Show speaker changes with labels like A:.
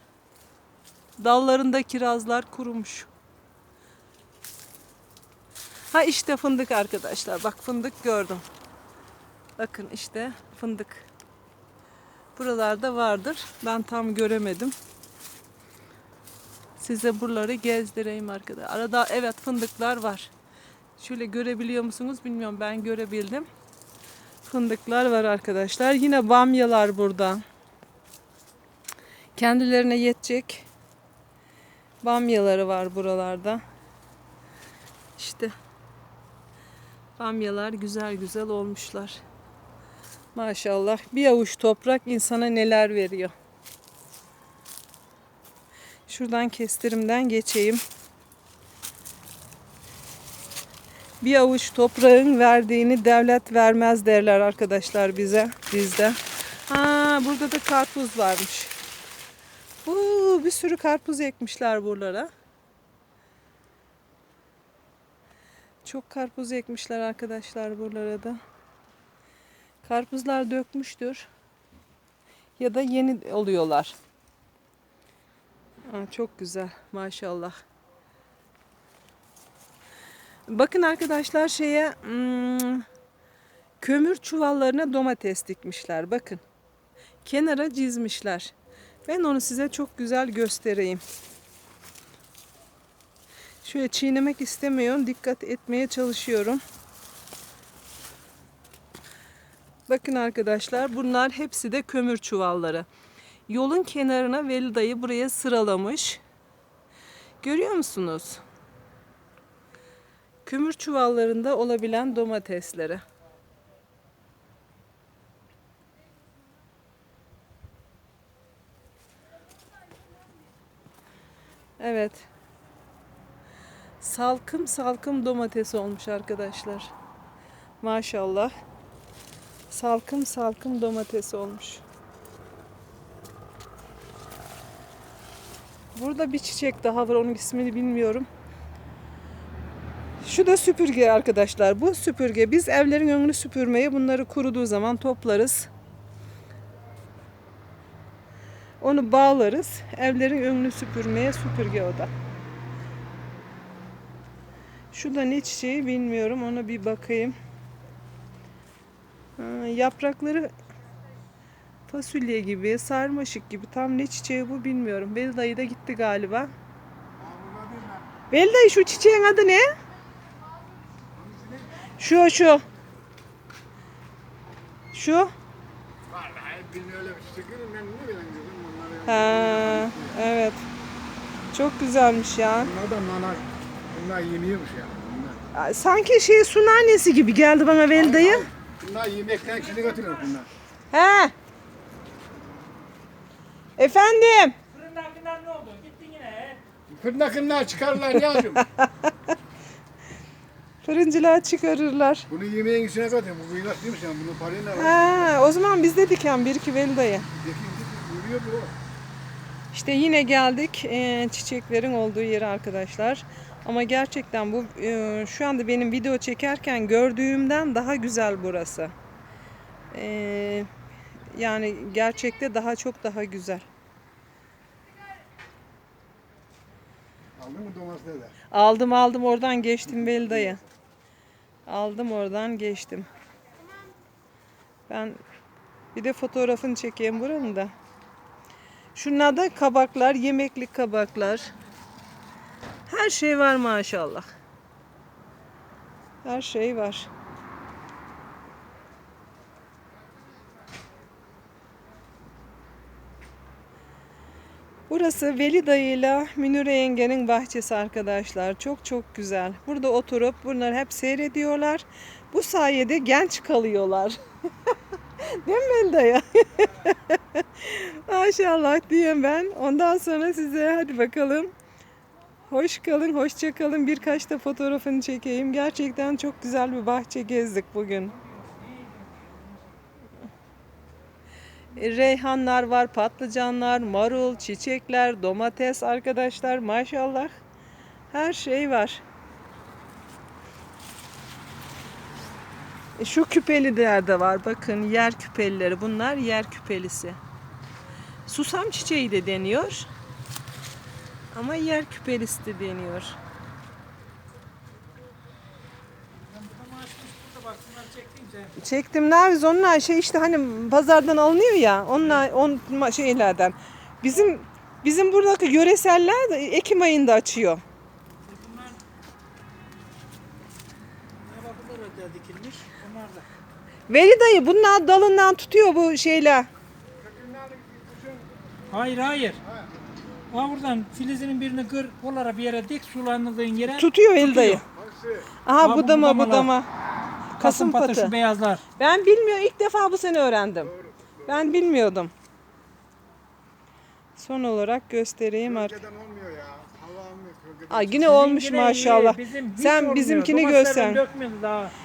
A: Dallarında kirazlar kurumuş. Ha işte fındık arkadaşlar. Bak fındık gördüm. Bakın işte fındık. Buralarda vardır. Ben tam göremedim. Size buraları gezdireyim arkadaşlar. Arada evet fındıklar var. Şöyle görebiliyor musunuz bilmiyorum ben görebildim. Fındıklar var arkadaşlar. Yine bamyalar burada. Kendilerine yetecek bamyaları var buralarda. İşte bamyalar güzel güzel olmuşlar. Maşallah bir avuç toprak insana neler veriyor. Şuradan kestirimden geçeyim. Bir avuç toprağın verdiğini devlet vermez derler arkadaşlar bize, bizde. Ha, burada da karpuz varmış. Oo, bir sürü karpuz ekmişler buralara. Çok karpuz ekmişler arkadaşlar buralara da. Karpuzlar dökmüştür. Ya da yeni oluyorlar. Aa, çok güzel maşallah. Bakın arkadaşlar şeye hmm, kömür çuvallarına domates dikmişler. Bakın. Kenara çizmişler. Ben onu size çok güzel göstereyim. Şöyle çiğnemek istemiyorum. Dikkat etmeye çalışıyorum. Bakın arkadaşlar bunlar hepsi de kömür çuvalları. Yolun kenarına Veli dayı buraya sıralamış. Görüyor musunuz? Kömür çuvallarında olabilen domatesleri. Evet. Salkım salkım domates olmuş arkadaşlar. Maşallah. Salkım salkım domates olmuş. Burada bir çiçek daha var. Onun ismini bilmiyorum. Şu da süpürge arkadaşlar. Bu süpürge. Biz evlerin önünü süpürmeye bunları kuruduğu zaman toplarız. Onu bağlarız. Evlerin önünü süpürmeye süpürge o da. Şu da ne çiçeği bilmiyorum. Ona bir bakayım. Ha, yaprakları fasulye gibi, sarmaşık gibi. Tam ne çiçeği bu bilmiyorum. Veli dayı da gitti galiba. Veli dayı şu çiçeğin adı ne? Şu şu. Şu. Ha, evet. Çok güzelmiş ya.
B: Bunlar da nanar. Bunlar yemiyormuş ya. Bunlar.
A: Sanki şey su nanesi gibi geldi bana Veli dayı.
B: Bunlar yemekten içine götürüyor bunlar.
A: He. Efendim.
C: Fırındakiler ne oldu? Gittin yine.
B: Fırnakından çıkarırlar ne yapayım?
A: Fırıncılar çıkarırlar.
B: Bunu yemeğin içine götürüyor. Bu kıymak değilmiş yani. Bunun parayı ne var?
A: Ha, o zaman biz de diken bir iki Veli dayı.
B: Yekin gidip yürüyor bu.
A: İşte yine geldik eee, çiçeklerin olduğu yere arkadaşlar. Ama gerçekten bu eee, şu anda benim video çekerken gördüğümden daha güzel burası. Eee, yani gerçekte daha çok daha güzel.
B: Aldın mı domatesleri?
A: Aldım aldım oradan geçtim Veli dayı. Aldım oradan geçtim. Ben bir de fotoğrafını çekeyim buranın da. Şunlar da kabaklar, yemeklik kabaklar. Her şey var maşallah. Her şey var. Burası Veli dayıyla Münire yengenin bahçesi arkadaşlar. Çok çok güzel. Burada oturup bunlar hep seyrediyorlar. Bu sayede genç kalıyorlar. Değil mi Veli dayı? Maşallah diyeyim ben. Ondan sonra size hadi bakalım. Hoş kalın, hoşça kalın. Birkaç da fotoğrafını çekeyim. Gerçekten çok güzel bir bahçe gezdik bugün. Reyhanlar var, patlıcanlar, marul, çiçekler, domates arkadaşlar maşallah. Her şey var. E, Şu küpeliler de var. Bakın yer küpelileri. Bunlar yer küpelisi. Susam çiçeği de deniyor. Ama yer küpelisi de deniyor.
C: Burada bak bunları çektim
A: ne yapıyoruz onlar şey işte hani pazardan alınıyor ya onlar on şeylerden. Bizim bizim buradaki yöreseller de Ekim ayında açıyor.
C: Bunlar Orada dikilmiş. Onlar da.
A: Veli dayı bunlar dalından tutuyor bu şeyler.
C: Hayır hayır. Ha buradan filizinin birini kır, onlara bir yere dik, sulandırdığın yere.
A: Tutuyor Veli dayı. Aha
C: Ha, bu
A: budama budama. Kasım
C: patı
A: patı.
C: şu beyazlar.
A: Ben bilmiyorum ilk defa bu sene öğrendim. Ben bilmiyordum. Son olarak göstereyim artık.
B: Olmuyor ya. Hava almıyor.
A: Ay yine olmuş
C: Bizimkine
A: maşallah.
C: iyi, bizim
A: Sen
C: olmuyor.
A: bizimkini görsen.
C: dökmedi daha.